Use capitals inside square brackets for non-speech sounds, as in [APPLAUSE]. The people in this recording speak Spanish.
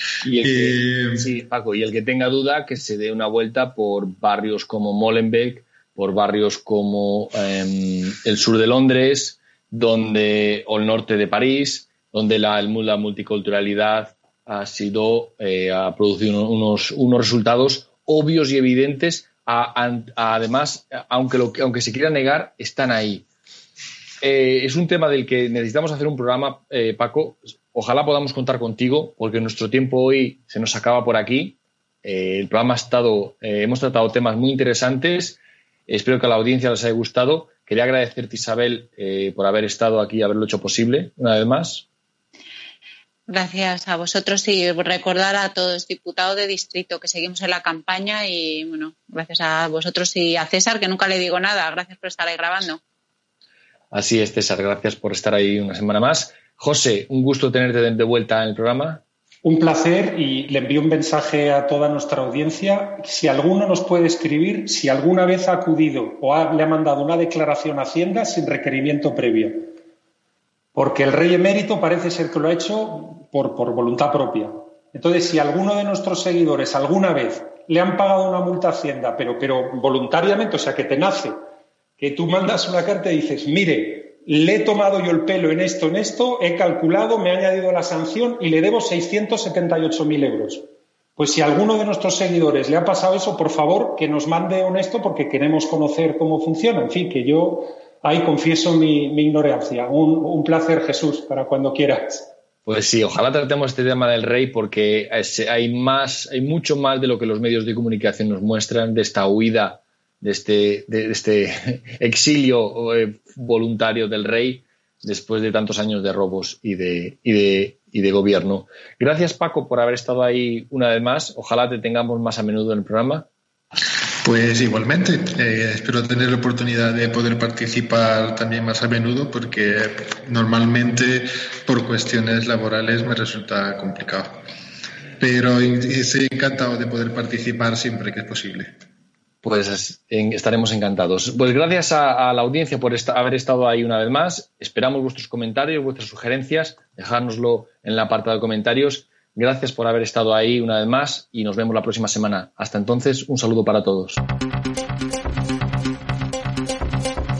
Y eh, sí, Paco, y el que tenga duda, que se dé una vuelta por barrios como Molenbeek por barrios como em, el sur de Londres donde, o el norte de París, donde la, la multiculturalidad ha sido eh, ha producido unos, unos resultados obvios y evidentes además aunque lo, aunque se quiera negar están ahí. Eh, es un tema del que necesitamos hacer un programa eh, Paco. Ojalá podamos contar contigo porque nuestro tiempo hoy se nos acaba por aquí. El programa ha estado hemos tratado temas muy interesantes Espero que a la audiencia les haya gustado. Quería agradecerte, Isabel, eh, por haber estado aquí y haberlo hecho posible una vez más. Gracias a vosotros y recordar a todos, diputados de distrito, que seguimos en la campaña y bueno, gracias a vosotros y a César, que nunca le digo nada. Gracias por estar ahí grabando. Así es, César. Gracias por estar ahí una semana más. José, un gusto tenerte de vuelta en el programa. Un placer y le envío un mensaje a toda nuestra audiencia. Si alguno nos puede escribir, si alguna vez ha acudido o le ha mandado una declaración a Hacienda sin requerimiento previo. Porque el rey emérito parece ser que lo ha hecho por, por voluntad propia. Entonces, si alguno de nuestros seguidores alguna vez le han pagado una multa a Hacienda, pero, pero voluntariamente, o sea, que te nace, que tú mandas una carta y dices, mire, le he tomado yo el pelo en esto, en esto, he calculado, me ha añadido la sanción y le debo 678.000 euros. Pues si a alguno de nuestros seguidores le ha pasado eso, por favor, que nos mande honesto porque queremos conocer cómo funciona. En fin, que yo ahí confieso mi, ignorancia. Un, placer, Jesús, para cuando quieras. Pues sí, ojalá tratemos este tema del rey porque hay más, hay mucho más de lo que los medios de comunicación nos muestran de esta huida de este, este [LAUGHS] exilio eh, voluntario del rey después de tantos años de robos y de gobierno. Gracias, Paco, por haber estado ahí una vez más. Ojalá te tengamos más a menudo en el programa. Pues igualmente, eh, espero tener la oportunidad de poder participar también más a menudo porque normalmente por cuestiones laborales me resulta complicado. Pero estoy encantado de poder participar siempre que es posible pues estaremos encantados. Pues gracias a, la audiencia por haber estado ahí una vez más. Esperamos vuestros comentarios, vuestras sugerencias. Dejárnoslo en la parte de comentarios. Gracias por haber estado ahí una vez más y nos vemos la próxima semana. Hasta entonces, un saludo para todos.